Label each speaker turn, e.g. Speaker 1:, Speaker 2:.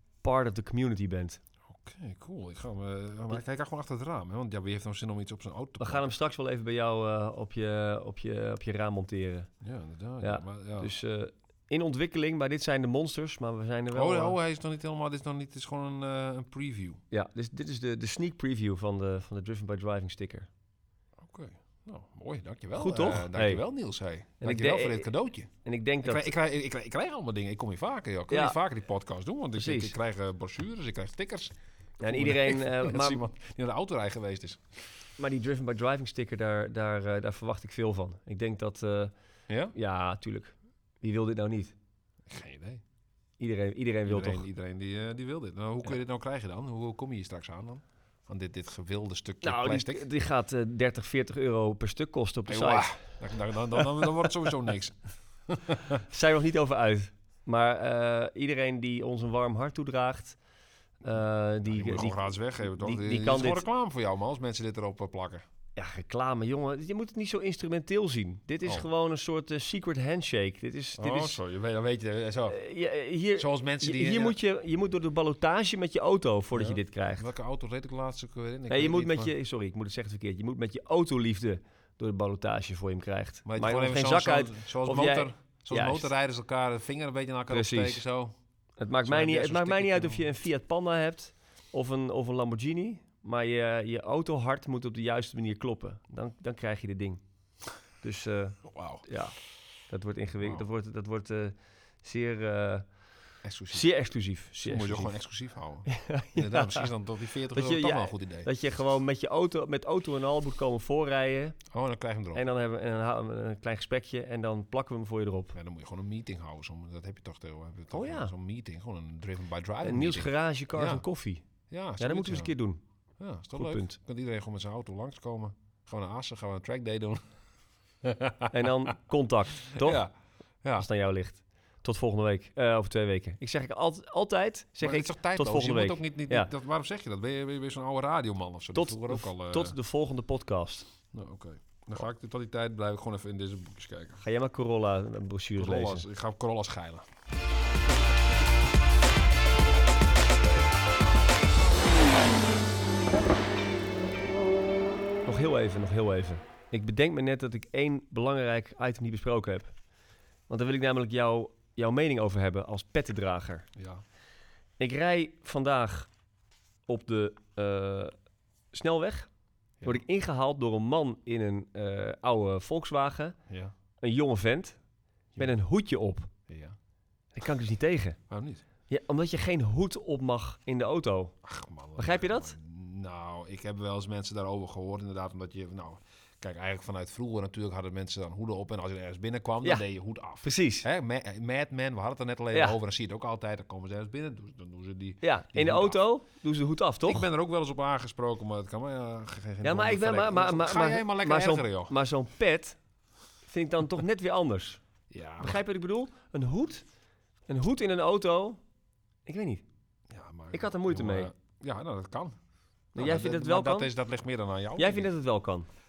Speaker 1: part of the community bent.
Speaker 2: Oké, cool. Ik ga hem, maar kijk gewoon achter het raam. Hè? Want ja, wie heeft nou zin om iets op zijn auto te
Speaker 1: We gaan hem straks wel even bij jou op, je, op, je, op je raam monteren.
Speaker 2: Ja, inderdaad.
Speaker 1: Ja,
Speaker 2: Ja. Maar, ja.
Speaker 1: Dus in ontwikkeling, maar dit zijn de monsters, maar we zijn er wel...
Speaker 2: oh,
Speaker 1: eh,
Speaker 2: oh, hij is nog niet helemaal... Dit is nog niet... Het is gewoon een, eh, een preview.
Speaker 1: Ja, dus dit is de, de sneak preview van de, van de Driven by Driving sticker.
Speaker 2: Oké. Nou, mooi. Dankjewel.
Speaker 1: Goed, toch?
Speaker 2: Eh, dankjewel, Niels. Hey.
Speaker 1: ik
Speaker 2: Dankjewel
Speaker 1: denk-
Speaker 2: voor dit cadeautje.
Speaker 1: En ik denk
Speaker 2: Ik
Speaker 1: dat...
Speaker 2: krijg, ik, krijg, ik, krijg, ik krijg allemaal dingen. Ik kom hier vaker, joh. Ik
Speaker 1: Ja.
Speaker 2: vaker die podcast doen. Want ik, ik, ik krijg brochures, ik krijg stickers.
Speaker 1: Ja, en iedereen...
Speaker 2: als
Speaker 1: maar,
Speaker 2: iemand die naar de autorij geweest is.
Speaker 1: maar die Driven by Driving sticker, daar, daar, daar verwacht ik veel van. Ik denk dat...
Speaker 2: Ja?
Speaker 1: ja, tuurlijk. Wie wil dit nou niet?
Speaker 2: Geen idee.
Speaker 1: Iedereen, iedereen wil
Speaker 2: Iedereen,
Speaker 1: toch...
Speaker 2: iedereen die, eh, die wil dit. Nou, hoe kun je dit nou krijgen dan? Hoe, hoe kom je hier straks aan dan? Aan dit, dit gewilde stukje
Speaker 1: Nou,
Speaker 2: plastic?
Speaker 1: die, die gaat eh 30, 40 euro per stuk kosten op de
Speaker 2: Hey,
Speaker 1: site.
Speaker 2: Dan, dan, dan, dan, wordt het sowieso niks.
Speaker 1: Zijn we nog niet over uit. Maar eh, iedereen die ons een warm hart toedraagt... eh,
Speaker 2: Die,
Speaker 1: die,
Speaker 2: die
Speaker 1: die,
Speaker 2: gratis weggeven, toch?
Speaker 1: die-
Speaker 2: Die,
Speaker 1: die
Speaker 2: die
Speaker 1: kan
Speaker 2: is
Speaker 1: dit-
Speaker 2: reclame voor jou, man, als mensen dit erop eh, plakken.
Speaker 1: Ja, reclame, jongen. Je moet het niet zo instrumenteel zien. Dit is
Speaker 2: Oh.
Speaker 1: gewoon een soort eh, secret handshake. Dit is... Dit
Speaker 2: oh,
Speaker 1: is
Speaker 2: weet, dan weet je, eh, zo.
Speaker 1: eh, je- hier,
Speaker 2: Zoals mensen die...
Speaker 1: hier
Speaker 2: ja,
Speaker 1: moet je, je moet door de ballotage met je auto voordat
Speaker 2: Ja.
Speaker 1: je dit krijgt.
Speaker 2: Welke auto reed ik laatst ook weer in? Ik
Speaker 1: Nee, je moet met je... Sorry, ik moet het zeggen verkeerd. Je moet met je autoliefde door de ballotage voor je hem krijgt.
Speaker 2: Maar,
Speaker 1: Maar je geen zak
Speaker 2: zo-
Speaker 1: uit.
Speaker 2: Zoals, motor,
Speaker 1: jij-
Speaker 2: zoals
Speaker 1: Juist.
Speaker 2: motorrijders elkaar de vinger een beetje naar elkaar
Speaker 1: Precies.
Speaker 2: opsteken. Zo.
Speaker 1: Het maakt
Speaker 2: Zo
Speaker 1: mij niet, het maakt mij niet uit of je een Fiat Panda hebt of een, of een Lamborghini. Maar je, je autohart moet op de juiste manier kloppen. Dan, dan krijg je dit ding. Dus eh,
Speaker 2: Wauw.
Speaker 1: ja, dat wordt ingewikkeld. Dat wordt, dat wordt eh, zeer, eh,
Speaker 2: Exclusief.
Speaker 1: zeer exclusief. Zeer
Speaker 2: moet je
Speaker 1: exclusief.
Speaker 2: gewoon exclusief houden. Inderdaad, misschien is dan tot die 40
Speaker 1: Dat
Speaker 2: euro
Speaker 1: je-
Speaker 2: toch
Speaker 1: ja,
Speaker 2: wel een goed idee.
Speaker 1: Dat je gewoon met je auto, met auto en al moet komen voorrijden.
Speaker 2: Oh, dan krijg je hem erop.
Speaker 1: En dan hebben we een, een klein gesprekje en dan plakken we hem voor je erop.
Speaker 2: Ja, dan moet je gewoon een meeting houden. Zo, dat heb je toch tegenwoordig. Heb je toch
Speaker 1: Oh ja.
Speaker 2: Zo'n meeting, gewoon een driven by driving
Speaker 1: En Niels
Speaker 2: meeting.
Speaker 1: Garage, Cars
Speaker 2: Ja.
Speaker 1: en Koffie.
Speaker 2: Ja,
Speaker 1: Ja, dat moeten we eens een keer doen.
Speaker 2: Ja, is toch
Speaker 1: Goed
Speaker 2: leuk.
Speaker 1: punt.
Speaker 2: Kan iedereen gewoon met zijn auto langskomen. Gaan we naar Assen, gaan we een trackday doen.
Speaker 1: En dan contact, toch?
Speaker 2: Ja. ja.
Speaker 1: Als het aan jou ligt. Tot volgende week. Eh, over twee weken. Ik zeg ik altijd, altijd zeg
Speaker 2: maar
Speaker 1: ik,
Speaker 2: tijdloos?
Speaker 1: volgende
Speaker 2: je
Speaker 1: week.
Speaker 2: Moet ook niet, niet,
Speaker 1: Ja.
Speaker 2: niet- dat, waarom zeg je dat? Ben je, ben je weer zo'n oude radioman of zo?
Speaker 1: tot,
Speaker 2: dat ook al... eh,
Speaker 1: tot de volgende podcast.
Speaker 2: Nou, oké. Dan ga ik tot die tijd blijf ik gewoon even in deze boekjes kijken.
Speaker 1: Ga jij maar Corolla eh, brochures
Speaker 2: Corolla's.
Speaker 1: lezen.
Speaker 2: Ik ga op Corolla's geilen.
Speaker 1: Heel even, nog heel even. Ik bedenk me net dat ik één belangrijk item niet besproken heb. Want daar wil ik namelijk jou, jouw mening over hebben als pettendrager.
Speaker 2: Ja.
Speaker 1: Ik rij vandaag op de eh, snelweg.
Speaker 2: Ja.
Speaker 1: Word ik ingehaald door een man in een eh, oude Volkswagen.
Speaker 2: Ja.
Speaker 1: Een jonge vent. Met een hoedje op.
Speaker 2: Ja.
Speaker 1: Daar kan ik dus niet tegen.
Speaker 2: Waarom niet?
Speaker 1: Ja, omdat je geen hoed op mag in de auto.
Speaker 2: Ach man.
Speaker 1: Begrijp je dat?
Speaker 2: Nou, ik heb wel eens mensen daarover gehoord, inderdaad, omdat je, nou, kijk, eigenlijk vanuit vroeger natuurlijk hadden mensen dan hoeden op en als je ergens binnenkwam,
Speaker 1: Ja.
Speaker 2: dan deed je hoed af.
Speaker 1: Precies.
Speaker 2: Hè, Ma- Mad Men, we hadden het er net al even
Speaker 1: Ja.
Speaker 2: over, dan zie je het ook altijd, dan komen ze ergens binnen, dan doen ze die...
Speaker 1: Ja,
Speaker 2: Die
Speaker 1: in de auto doen ze de hoed af, toch?
Speaker 2: Ik ben er ook wel eens op aangesproken, maar het kan me ja, ge- geen
Speaker 1: ja, maar ik ben maar, maar, maar,
Speaker 2: Ga
Speaker 1: maar,
Speaker 2: maar lekker
Speaker 1: maar
Speaker 2: ergeren, joh.
Speaker 1: maar zo'n pet vind ik dan toch net weer anders.
Speaker 2: Ja, maar,
Speaker 1: Begrijp je wat ik bedoel? Een hoed, een hoed in een auto. Ik weet niet.
Speaker 2: ja, maar,
Speaker 1: Ik had er moeite
Speaker 2: maar,
Speaker 1: mee.
Speaker 2: eh, Ja, nou, dat kan.
Speaker 1: Jij
Speaker 2: dat-
Speaker 1: vindt het wel
Speaker 2: dat
Speaker 1: kan?
Speaker 2: Is, dat ligt meer dan aan jou.
Speaker 1: Jij vindt dat het wel kan.